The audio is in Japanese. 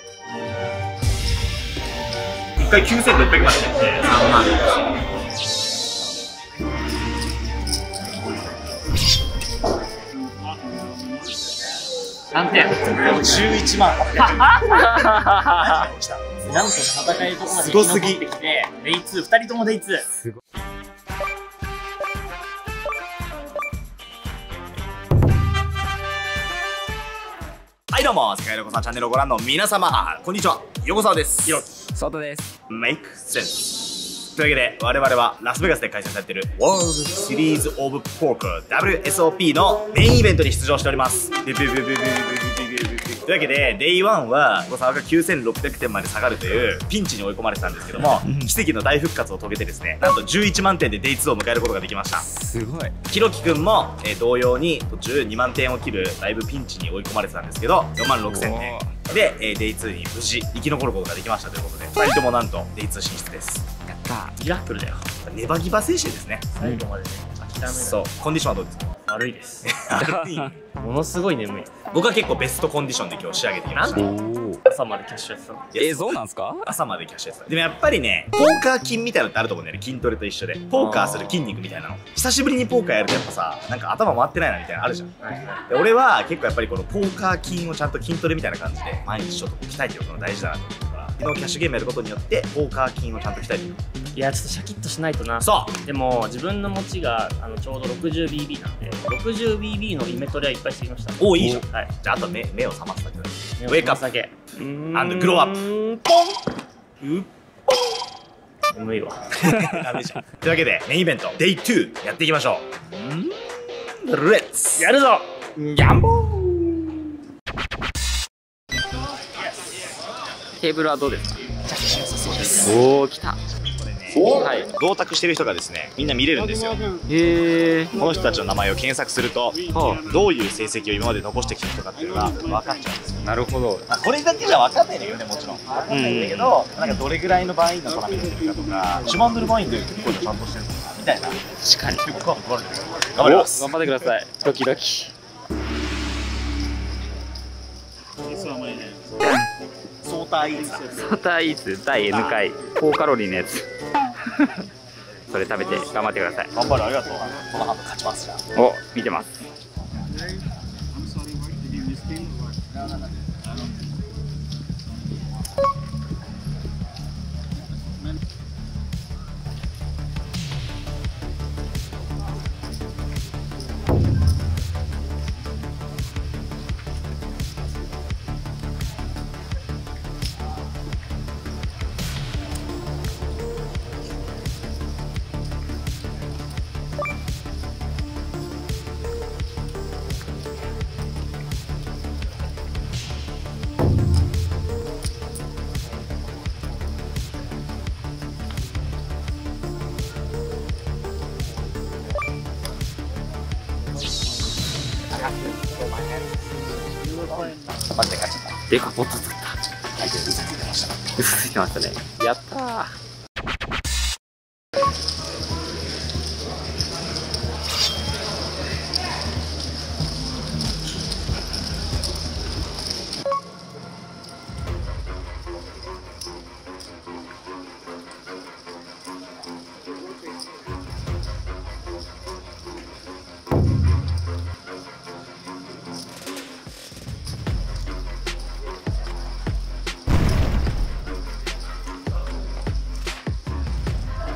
1回9600円で。万何点11万800円。と戦いとこまでってきて2、2人ともデイツー。はいどうも世界のこさんチャンネルをご覧の皆様こんにちは。横澤です。ひろソータです。Make sense というわけで我々はラスベガスで開催されているワールドシリーズ・オブ・ポーク WSOP のメインイベントに出場しておりますというわけで、デイワンは、誤差が9600点まで下がるという、ピンチに追い込まれてたんですけども、奇跡の大復活を遂げてですね、なんと11万点でデイ2を迎えることができました。すごい。ひろきくんも、えー、同様に途中2万点を切る、だいぶピンチに追い込まれてたんですけど、4万6000点。で、えー、デイ2に無事生き残ることができましたということで、2人ともなんとデイ2進出です。やった。ミラクルだよ。ネバギバ精神ですね最後までね、諦めない。そうコンディションはどうですか？悪いです。悪い ものすごい眠い。僕は結構ベストコンディションで今日仕上げてきました。朝までキャッシュやってたの。え、そうなんすか？朝までキャッシュやってたでもやっぱりねポーカー筋みたいなのってあると思うんだよね筋トレと一緒でポーカーする筋肉みたいなの久しぶりにポーカーやるとやっぱさなんか頭回ってないなみたいなのあるじゃんはいはい。で俺は結構やっぱりこのポーカー筋をちゃんと筋トレみたいな感じで毎日ちょっと鍛えておくの大事だなと思うから昨日キャッシュゲームやることによってポーカー筋をちゃんと鍛えていくいや、ちょっとシャキッとしないとな。そうでも、自分の持ちがあのちょうど 60BB なんで、60BB のイメトレはいっぱいしてきました。おいいじゃんはい。じゃああと目目を覚ますだけだウェイクアップだけ。アンドグローアッッポンうっプ。眠いわ。ダメじゃんというわけでメインイベント Day2 やっていきましょうレッツやるぞギャンボー。テーブルはどうですか？おお、来た。はい同卓してる人がですねみんな見れるんですよへえ。この人たちの名前を検索するとはどういう成績を今まで残してきた人かっていうのが分かっちゃうんですよあ、なるほど。まあこれだけじゃ分かんないんだよねもちろん分かんないんだけど、なんかどれぐらいの番員のトラメントしてるかとかシュマンドル番員で結構ちゃんとしてるのかみたいな確かに。頑張ります頑張ってください。ドキドキ。相対いいさソータイーツ第 N 回高カロリーのやつ。それ食べて頑張ってください。頑張るありがとうこのハンド勝ちますお、見てます。デカポットつった。嘘つい てましたね。やった